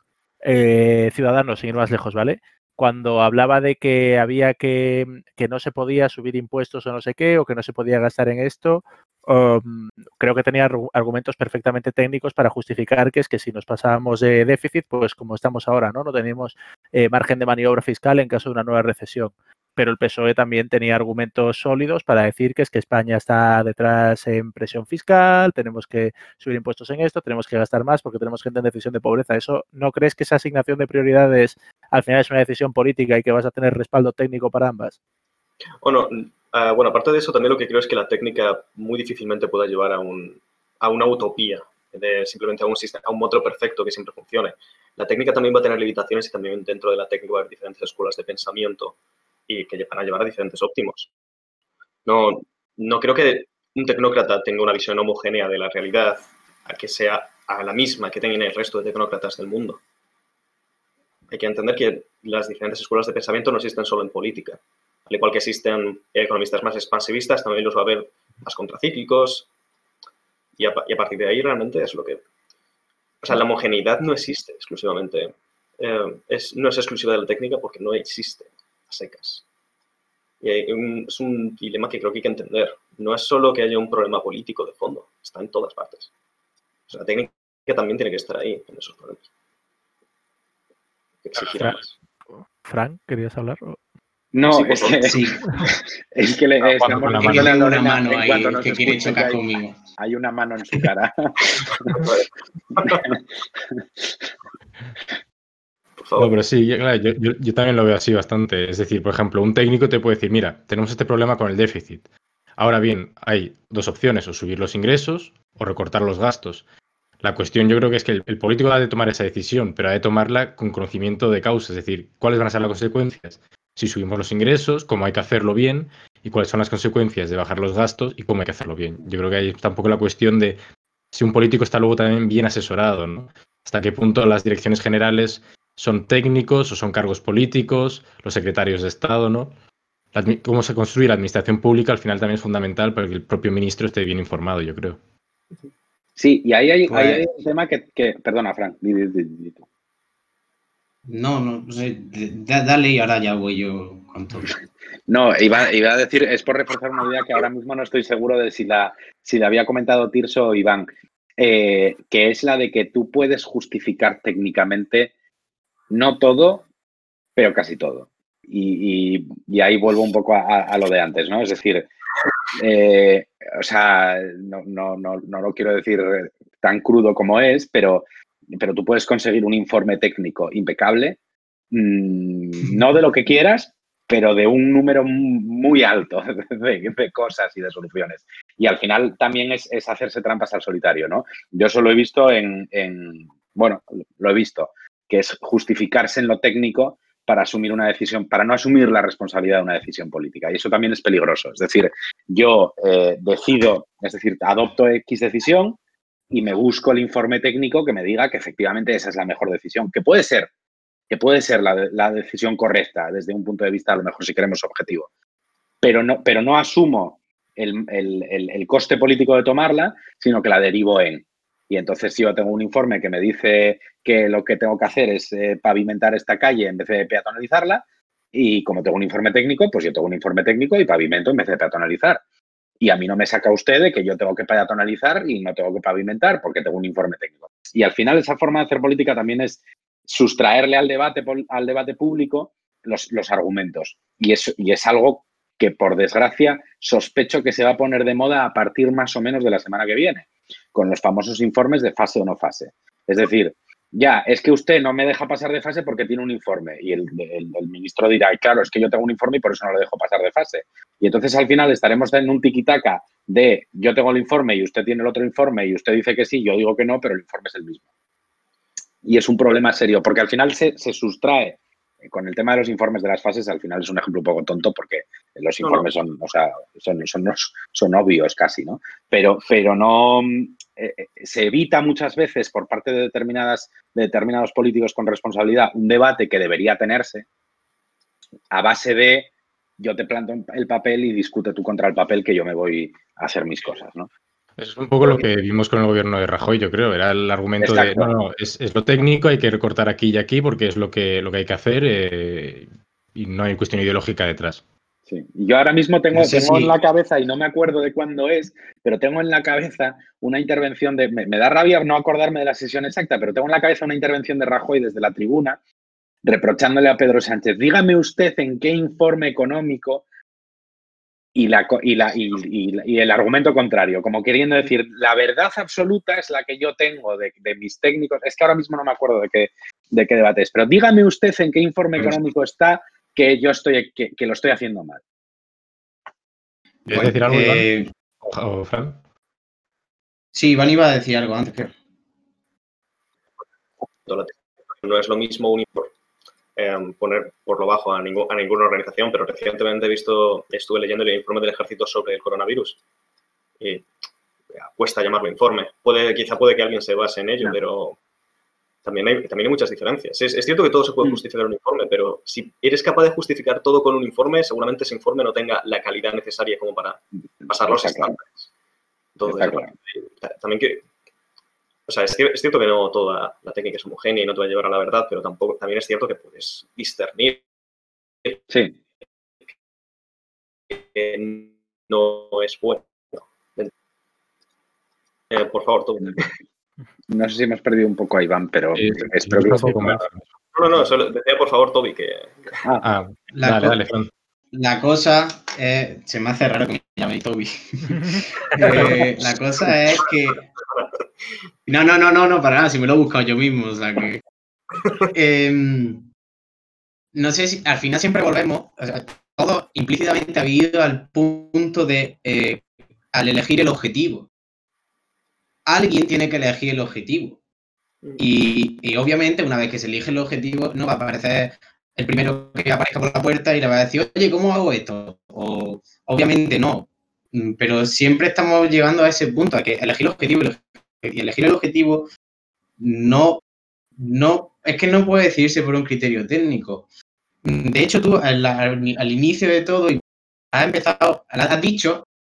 eh, ciudadanos, sin ir más lejos, ¿vale? Cuando hablaba de que había que, que no se podía subir impuestos o no sé qué, o que no se podía gastar en esto, Um, creo que tenía argumentos perfectamente técnicos para justificar que es que si nos pasábamos de déficit, pues como estamos ahora, ¿no? No tenemos eh, margen de maniobra fiscal en caso de una nueva recesión. Pero el PSOE también tenía argumentos sólidos para decir que es que España está detrás en presión fiscal, tenemos que subir impuestos en esto, tenemos que gastar más porque tenemos gente en decisión de pobreza. ¿Eso no crees que esa asignación de prioridades al final es una decisión política y que vas a tener respaldo técnico para ambas? Bueno, Ah, bueno, aparte de eso, también lo que creo es que la técnica muy difícilmente pueda llevar a, un, a una utopía, de simplemente a un, sistema, a un motor perfecto que siempre funcione. La técnica también va a tener limitaciones y también dentro de la técnica va a haber diferentes escuelas de pensamiento y que van a llevar a diferentes óptimos. No, no creo que un tecnócrata tenga una visión homogénea de la realidad a que sea a la misma que tengan el resto de tecnócratas del mundo. Hay que entender que las diferentes escuelas de pensamiento no existen solo en política al igual que existen economistas más expansivistas, también los va a haber más contracíclicos. Y a, partir de ahí realmente es lo que... O sea, la homogeneidad no existe exclusivamente. Eh, es, no es exclusiva de la técnica porque no existe a secas. Y es un dilema que creo que hay que entender. No es solo que haya un problema político de fondo, está en todas partes. O sea, la técnica también tiene que estar ahí en esos problemas. Exigirá más. Frank, ¿querías hablar? No, es, que, sí. es que le estamos una mano, una mano ahí que quiere chocar conmigo. Hay una mano en su cara. No, pero sí, yo, yo, también lo veo así bastante. Es decir, por ejemplo, un técnico te puede decir, mira, tenemos este problema con el déficit. Ahora bien, hay dos opciones, o subir los ingresos o recortar los gastos. La cuestión yo creo que es que el, el político ha de tomar esa decisión, pero ha de tomarla con conocimiento de causa, es decir, cuáles van a ser las consecuencias si subimos los ingresos, cómo hay que hacerlo bien y cuáles son las consecuencias de bajar los gastos y cómo hay que hacerlo bien. Yo creo que hay tampoco la cuestión de si un político está luego también bien asesorado, ¿no? Hasta qué punto las direcciones generales son técnicos o son cargos políticos, los secretarios de Estado, ¿no? cómo se construye la administración pública al final también es fundamental para que el propio ministro esté bien informado, yo creo. Sí, y ahí hay, pues un tema que, perdona, Frank, no, no, sé, dale y ahora ya voy yo con todo. No, iba, a decir, es por reforzar una idea que ahora mismo no estoy seguro de si la, si la había comentado Tirso o Iván, eh, que es la de que tú puedes justificar técnicamente no todo, pero casi todo. Y, ahí vuelvo un poco a, lo de antes, ¿no? Es decir, eh, o sea, no, no, no, no lo quiero decir tan crudo como es, pero pero tú puedes conseguir un informe técnico impecable, mm, no de lo que quieras, pero de un número muy alto de, cosas y de soluciones. Y al final también es, hacerse trampas al solitario, ¿no? Yo solo he visto en, bueno, lo he visto, que es justificarse en lo técnico para asumir una decisión, para no asumir la responsabilidad de una decisión política. Y eso también es peligroso. Es decir, yo eh, decido, es decir, adopto X decisión y me busco el informe técnico que me diga que efectivamente esa es la mejor decisión, que puede ser, que puede ser la, decisión correcta desde un punto de vista, a lo mejor si queremos objetivo. Pero no, pero no asumo el, el coste político de tomarla, sino que la derivo en y entonces si yo tengo un informe que me dice que lo que tengo que hacer es eh, pavimentar esta calle en vez de peatonalizarla, y como tengo un informe técnico, pues yo tengo un informe técnico y pavimento en vez de peatonalizar. Y a mí no me saca usted de que yo tengo que peatonalizar y no tengo que pavimentar porque tengo un informe técnico. Y al final esa forma de hacer política también es sustraerle al debate, al debate público los, los argumentos. Y es, y es algo que, por desgracia, sospecho que se va a poner de moda a partir más o menos de la semana que viene con los famosos informes de fase o no fase. Es decir, ya, es que usted no me deja pasar de fase porque tiene un informe. Y el, ministro dirá, claro, es que yo tengo un informe y por eso no le dejo pasar de fase. Y entonces al final estaremos en un tiquitaca de yo tengo el informe y usted tiene el otro informe y usted dice que sí, yo digo que no, pero el informe es el mismo. Y es un problema serio, porque al final se, se sustrae con el tema de los informes de las fases, al final es un ejemplo un poco tonto porque los informes son, o sea, son, son, son, obvios casi, ¿no? Pero, pero no eh, eh, se evita muchas veces por parte de determinadas, de determinados políticos con responsabilidad un debate que debería tenerse a base de yo te planto el papel y discute tú contra el papel que yo me voy a hacer mis cosas, ¿no? Es un poco lo que vimos con el gobierno de Rajoy, yo creo. Era el argumento de, no, no, es, lo técnico, hay que recortar aquí y aquí porque es lo que, lo que hay que hacer eh, y no hay cuestión ideológica detrás. Sí. Yo ahora mismo tengo, tengo en la cabeza, y no me acuerdo de cuándo es, pero tengo en la cabeza una intervención de. Me, me, da rabia no acordarme de la sesión exacta, pero tengo en la cabeza una intervención de Rajoy desde la tribuna, reprochándole a Pedro Sánchez: dígame usted en qué informe económico y, la, y, la, y, el argumento contrario, como queriendo decir, la verdad absoluta es la que yo tengo de, mis técnicos. Es que ahora mismo no me acuerdo de qué, de qué debate es, pero dígame usted en qué informe pues económico está que yo estoy, que, lo estoy haciendo mal. ¿Quieres decir algo, eh, ¿O, Fran? Sí, Iván iba a decir algo antes que. No es lo mismo un informe Em, poner por lo bajo a, ningún, a, ninguna organización, pero recientemente he visto, estuve leyendo el informe del ejército sobre el coronavirus y cuesta llamarlo informe. Puede, quizá puede que alguien se base en ello, pero también hay, también hay muchas diferencias. Es, cierto que todo se puede mm. justificar en un informe, pero si eres capaz de justificar todo con un informe, seguramente ese informe no tenga la calidad necesaria como para pasar los estándares. también que o sea, es, cierto que no toda la técnica es homogénea y no te va a llevar a la verdad, pero tampoco, también es cierto que puedes discernir. Sí. Que no es bueno. Eh, por favor, tú. No sé si hemos perdido un poco a Iván, pero espero que No, no, no, solo decía por favor, Toby, que. Ah, ah dale, dale, Fran. La cosa es, se me hace raro que me llame Toby. Eh, la cosa es que. No, no, no, no, no, para nada, si me lo he buscado yo mismo, o sea que. Em, no sé si al final siempre volvemos, todo implícitamente ha habido al punto de eh, al elegir el objetivo. Alguien tiene que elegir el objetivo. Y, y, obviamente, una vez que se elige el objetivo, no va a aparecer el primero que aparezca por la puerta y le va a decir, oye, ¿cómo hago esto? O obviamente no, mm, pero siempre estamos llegando a ese punto, a que elegir el objetivo y elegir el objetivo no, no, es que no puede decidirse por un criterio técnico. De hecho, tú al, inicio de todo has empezado, has dicho